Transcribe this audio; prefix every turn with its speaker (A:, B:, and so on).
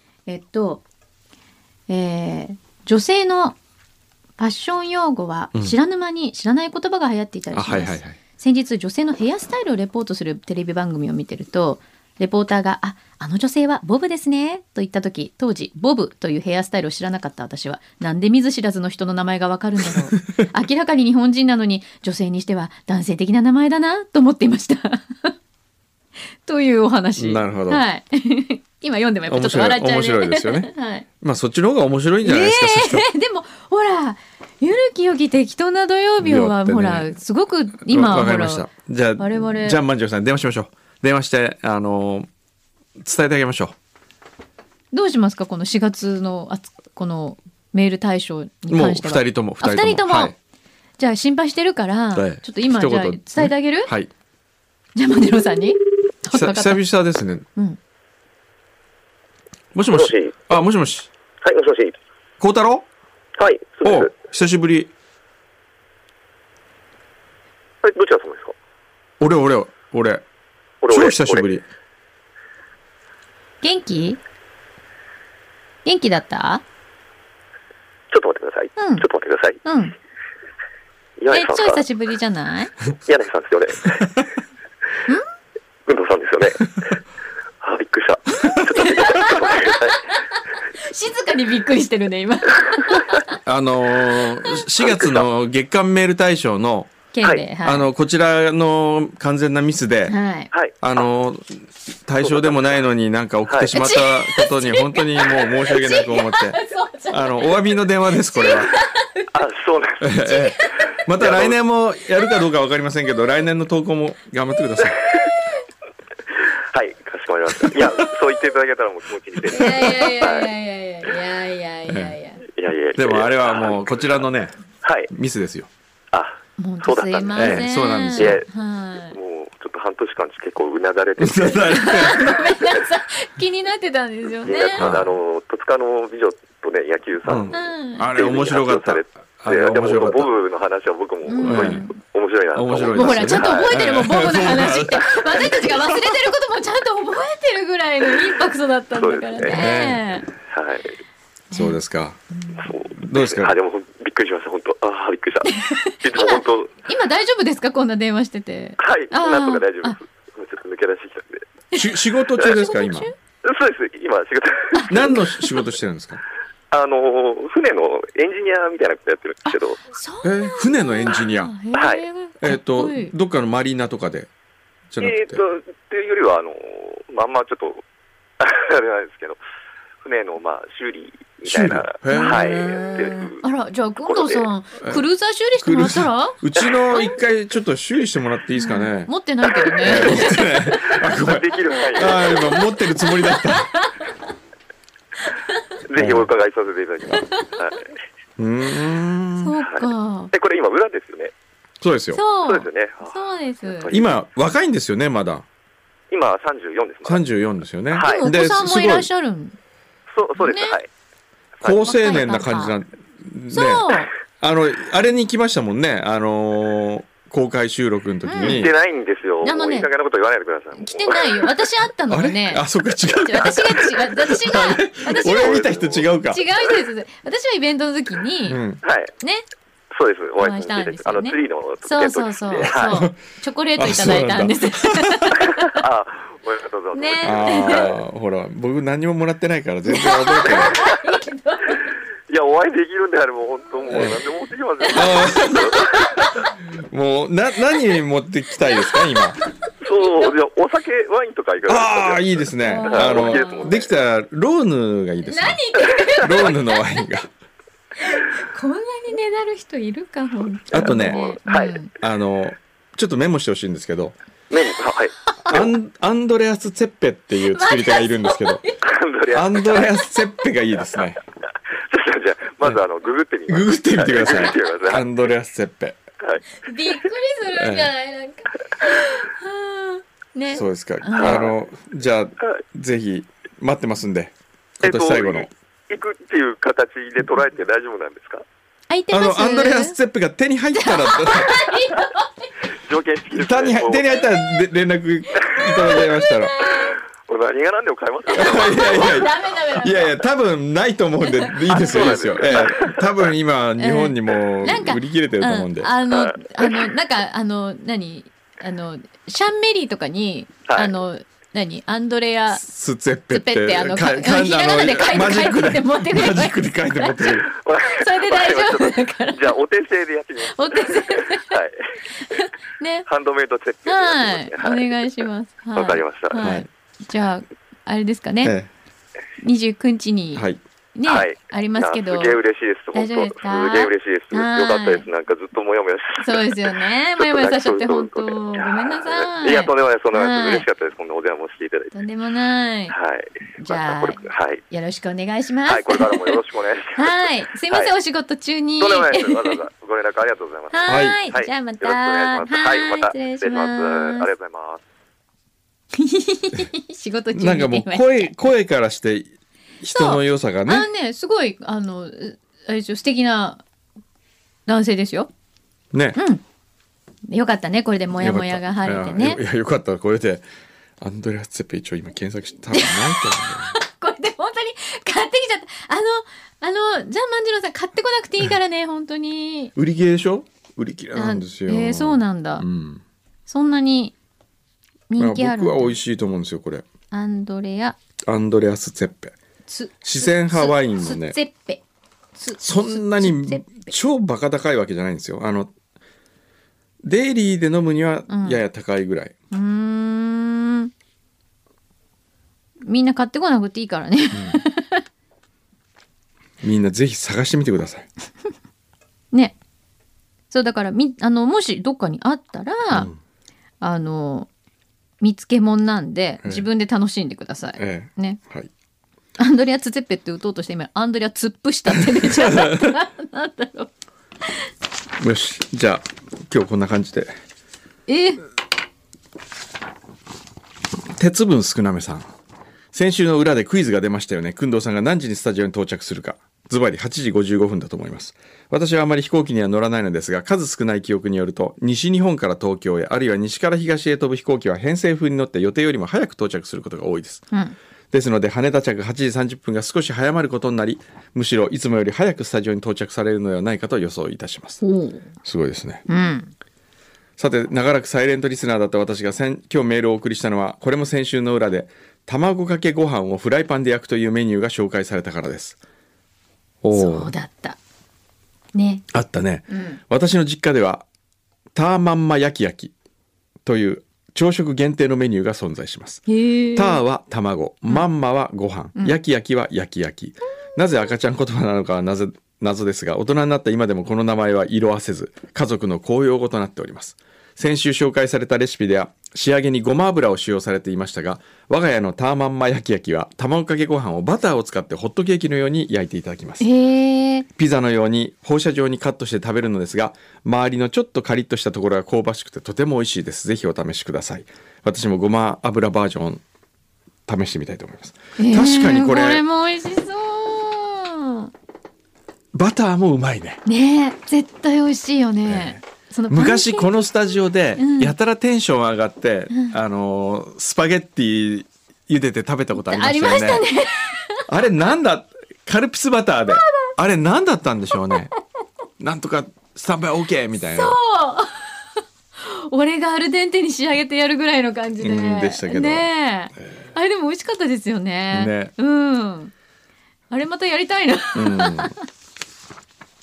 A: えっとえー女性のファッション用語は
B: うん
A: 知らぬ間に知らない言葉が流行っていた
B: あ
A: りし
B: はい
A: ま
B: はい
A: す
B: はい
A: 先日女性のヘアスタイルをレポートするテレビ番組を見てるとレポーターが「ああの女性はボブですね」と言った時当時ボブというヘアスタイルを知らなかった私はなんで見ず知らずの人の名前がわかるんだろう 明らかに日本人なのに女性にしては男性的な名前だなと思っていました というお話
B: なるほど
A: はい、 今読んでもやっぱちょっと笑っちゃう、
B: 面白い面白いですよね
A: はい
B: まあそっちの方が面白いんじゃないですか、そしたら
A: えでもほらゆるきよき適当な土曜日は、
B: 土曜
A: ほ
B: ってね
A: らすごく 今
B: わ
A: は
B: わかり
A: ほ
B: ま
A: ら
B: したじゃあ
A: 我々
B: じゃあ万丈さん電話しましょう電話してあのー伝えてあげましょう
A: どうしますかこの4月のあつこのメール対象に
B: もう
A: 関しては
B: 2人とも
A: あ二人とも
B: はい
A: じゃあ心配してるから、
B: はい
A: ちょっと今じゃ
B: 一
A: あ伝
B: 言
A: えてあげる、
B: はい
A: じゃあマデロさんに
B: 久
A: わかった
B: 々ですね
A: うん
B: もしもし
C: もしもし
B: あもしもし
C: はい、もしもし。
B: 孝太郎
C: はい、そうです
B: お。久しぶり
C: はい、どちら様ですか
B: 俺俺俺
C: 俺
B: 超
C: 俺
B: 久しぶり
A: 元気元気だった
C: 俺ちょっと待ってください。
A: うん
C: ちょっと待ってください。
A: うん
C: 柳
A: え
C: さん
A: 超久
C: か。
A: しぶりじゃない
C: 柳さんです よね。うんどさんですよね。 あ、びっくりした。
A: 静かにびっくりしてる ね今
B: あのー、4月の月間メール大賞の、
A: 県
C: はい
A: ではい、
B: あの、こちらの完全なミスで、
A: はい
C: はい。
B: あのー、対象でもないのになんか送ってしまったことに本当にもう申し訳ないと思 って、
A: そうじゃん
B: あの、お詫びの電話です、これは。
C: あ、そうなん です。
B: ええまた来年もやるかどうかわかりませんけど、来年の投稿も頑張ってください。
C: はい、かしこまりました。いや、そう言っていただけたらもう気持ちに出
A: い
C: る。
A: やいやいやいやいやいやいやいやいや
C: いやいやいや。
B: でもあれはもうこちらのね、
C: はい。
B: ミスですよ。
C: あ、
A: 本当すいません、
B: ええそうなんです
C: よ
A: はい
C: もうちょっと半年間結構うなだれてて。
A: 気になってたんですよね。
C: 皆さん、あの、戸塚の美女とね、野球さ
B: う
C: ん。
B: ん
A: うん、
B: あれ面白かった
C: で。
B: あれ面
C: でも
B: 白かっ
C: ボ
B: た。
C: ブの話は僕もすごい面白いなと思って。
B: 面白い
A: も
B: で
A: うほ
B: すね
A: ら、ちゃんと覚えてるもん、ボブの話って。私たちが忘れてることもちゃんと覚えてるぐらいのインパクトだったんだから
C: そうです
A: ね。
C: はい。
B: そうですか。
C: そう。
B: どうですか
C: あ、でもほんびっくりしました、本当。ああ、びっくりした。いつも 本当、
A: 今大丈夫ですかこんな電話してて。
C: はい、
A: あー
C: なんとか大丈夫
A: あ
C: です。もうちょっと抜け出してきたんで。
B: し仕事中ですか今。
C: そうです、今、仕事、
B: 何の仕事してるんですか。
C: あのー、船のエンジニアみたいなことやってるんですけど、
A: そう
B: えー船のエンジニア。
A: へー
C: はい
B: えっ
A: かっ
B: と
A: こいい
B: どっかのマリーナとかでじゃな
C: え
B: く
C: ー、
B: て
C: と、っていうよりは、あのー、まあ、あんまちょっと、 あれなんですけど、船の、まあ、修理みたいな、
B: 修理へー
C: はい、やってる。
A: あら、じゃあ、今度さん
B: え、
A: クルーザー修理してもらったら
B: うちの一回ちょっと修理してもらっていいですかね。
A: 持ってないけどね。
B: あごめん。
C: できる範囲で
B: あ今持ってるつもりだった。
C: ぜひお伺いさせていただきます。はい、
B: うーん。
A: そうか。
C: えこれ今、裏ですよね。
B: そうですよ。
A: そ
C: そうです
A: う。
C: よね。
A: そうです。
B: 今若いんですよねまだ。
C: 今、34です。
B: 三十四ですよね。
C: は
A: でもお
B: で
A: 子さんもいらっしゃるん。
C: そうそうです、
A: ね
C: はい。
B: 高青年な感じなん。
A: そう
B: ね。。あのあれに行きましたもんね。あのー公開収録の時
C: 行
B: に。
C: ってないんですよ。
A: あのね
C: もういい加減なこと言わないでください。もう
A: 来てないよ。私会ったの
B: あ
A: で
B: れ
A: ね。
B: あそっか違う
A: 違う
B: か。
A: 私が違う。私が、私が
B: 俺見た人違うか。
A: 違う人です。私はイベントの時に、
B: うん。
C: はい。
A: ね、
C: そうです。お会い
A: お会いしたんです
C: あ
A: よ
C: の、
A: ね
C: ツリーのイ
A: そ
C: ベ
A: う
C: ント
A: そ
C: に
A: うそう、そう
C: 来てはい。
A: チョコレートいただいたんです。
C: あ、おめでとうございます。
A: ね
B: ああ、ほら、僕何ももらってないから全然覚えてない。
C: いや、お会いできるんであれば、本当もう、なんでも持ってきますよ。
B: もう、な、何持ってきたいですか、今。
C: そう、じゃあお酒、ワインとかいかが
B: ああ、
C: ですか
B: いいですね。
A: あ
B: あ
A: ー
B: の、できたらローヌがいいです
A: 何
B: ね。
A: 言ってる
B: ローヌのワインが。
A: こんなにねだる人いるか、本当
B: あと
A: に
B: ね、
C: はい
A: うん
B: あの、ちょっとメモしてほしいんですけど、
C: ね、あはい。
B: アンアンドレアス・ツェッペっていう作り手がいるんですけど、
C: アンドレア
B: アンドレアス・ツェッペがいいですね。
C: ちょっとじゃあ、まず、あの、ググってみます。
B: ググってみてください
C: ググってみ。ます
B: アンドレアス・ツェッペ。
C: はい。
A: びっくりするんじゃないなんか。はあね。
B: そうですか。あの、じゃあ、ぜひ、待ってますんで、今年最後の。
C: 行くっていう形で捉えて大丈夫なんですか
A: 空いて
B: あ
A: ま
B: の、
A: す
B: アンドレアス・ツェッペが手に入ったら、
C: 条件付きです
B: 手に
C: ね。もう
B: 手に入ったらで連絡いただけました ら。
C: もう何が何でも買えますよ。
B: いやいやいや。
A: ダメダメダ
B: い
A: メ。
B: やいや、多分ないと思うんで、いいですよ、いいですよ。ええ、多分今、日本にも
A: なんか
B: 売り切れてると思うんで。
A: あの、あの、なんか、あの、何あの、シャンメリーとかに、
C: はい
A: あの、何アンドレア、ス
B: スツェッペっ
A: ペって、
B: て、
A: あの、
B: か
A: か
B: か
A: ひらがなで書い
B: あ
A: て、
B: のマジ
A: 書
B: ッ
A: い
B: ク
A: て
B: で、
A: 持ってくれ
B: マ
A: ば
B: ジ
A: い
B: ックで書いて持ってくる。
A: それで大 丈夫だから。
C: じゃあ、お手製でやってみます。
A: お手製
C: はい。
A: ね。
C: ハンドメイド設定で
A: は
C: や
A: い
C: って。ますね。
A: お願い
C: し
A: し ます。はい
C: わかりました
A: はい。じゃあ、あれですかね。
B: え
A: 29日に
B: え、はい。
A: ね
C: はい、
A: ありますけど
C: す。げえ嬉しいです。
A: 大丈
C: 本当
A: 夫ですか
C: すげえ嬉しいです。よ
A: はい
C: かったです。なんかずっともやもやして。
A: そうですよね。もやもやさせちゃって、本当。
C: い
A: ごめん
C: や
A: なさい。
C: いや、とんでもないです、とんでもない
A: はい
C: です。嬉しかったです。こんなお電話もしていただいて。
A: とんでもない。
C: はい。
A: じゃあ
C: またこれはい。
A: よろしくお願いします。
C: はい、これからもよろしくお願いします。
A: はい。すいません、
C: は
A: お仕事中に。
C: とんでもないです。わざわざご連絡ありがとうございます。
A: はーい。
C: はい。
A: じゃあまた。
C: よろしくお願いします。はい、また
A: 失礼
C: 失
A: し
C: 礼します。
A: ま
C: ありがとうございま
A: す。
C: す。
A: 仕事中に
B: なんかもう、
A: 電話
B: 声、声からして、人の良さが
A: あの
B: ね、
A: ね、すごい、あの、うあれですよ、素敵な男性ですよ。
B: ね。
A: よかったね、これでモヤモヤが晴れてね
B: いや。よよかった、これで。アンドレアス・ツェッペ一応今検索して、多分ないと思うんだよね
A: これで本当に買ってきちゃった。あの、あの、じゃあ万次郎さん買ってこなくていいからね、本当に。
B: 売り切れでしょ売り切れなんですよ。
A: あえーそうなんだ。
B: うん。
A: そんなに人気あるん
B: 僕
A: だ
B: は美味しいと思うんですよ、これ。
A: アンドレア、
B: アンドレアス・ツェッペ。
A: つ、
B: 自然派ワインのね
A: つゼッペ。つ
B: そんな
A: つゼッ
B: に
A: ペ
B: 超バカ高いわけじゃないんですよ。あの、デイリーで飲むにはやや高いぐらい。
A: うーん。みんな買ってこなくていいからね。
B: みんなぜひ探してみてください。
A: ね。そうだからみあのもしどっかにあったら、あの見つけもんなんで
B: え
A: 自分で楽しんでください。
B: え
A: ね。
B: え。はい。
A: アンドレア・ツゼッペって打とうとして今アンドレア・ツップしたって出ちゃった。 なんだろう。
B: よし。じゃあ、今日こんな感じで。
A: え
B: 鉄分少なめさん。先週の裏でクイズが出ましたよね。くんどうさんが何時にスタジオに到着するか。ズバリ8時55分だと思います。私はあまり飛行機には乗らないのですが、数少ない記憶によると、西日本から東京へ、あるいは西から東へ飛ぶ飛行機は偏西風に乗って予定よりも早く到着することが多いです。
A: うん
B: ですので、羽田着8時30分が少し早まることになり、むしろいつもより早くスタジオに到着されるのではないかと予想いたします。
A: おう
B: すごいですね。
A: うん
B: さて長らくサイレントリスナーだった私が先今日メールをお送りしたのはこれも先週の裏で卵かけご飯をフライパンで焼くというメニューが紹介されたからですお
A: そ
B: お
A: うだったね
B: あったね、
A: ん
B: 私の実家ではターマンマ焼き焼きという朝食限定のメニューが存在します
A: へえ
B: ターは卵、マンマはご飯、焼き焼きは焼き焼き。なぜ赤ちゃん言葉なのかはなぜ謎ですが、大人になった今でもこの名前は色あせず、家族の公用語となっております。先週紹介されたレシピでは、仕上げにごま油を使用されていましたが、我が家のターマンマ焼き焼きは、卵かけご飯をバターを使ってホットケーキのように焼いていただきます。
A: へえ
B: ピザのように放射状にカットして食べるのですが周りのちょっとカリッとしたところが香ばしくてとても美味しいですぜひお試しください私もごま油バージョン試してみたいと思います、確かにこれ
A: これも美味しそう
B: バターもうまいね
A: ねえ絶対美味しいよね、その
B: 昔こ
A: の
B: のスタジオで
A: うん
B: やたらテンション上がって、
A: うん
B: あのースパゲッティ茹でて食べたことありましたよね
A: ありました
B: あれなんだカルピスバターであれなんだったんでしょうねなんとかスタンバイ OK みたいな
A: 俺がアルデンテに仕上げてやるぐらいの感じで、
B: うんでしたけど
A: ねえあれでも美味しかったですよね
B: ね
A: うんあれまたやりたいな、
B: うんな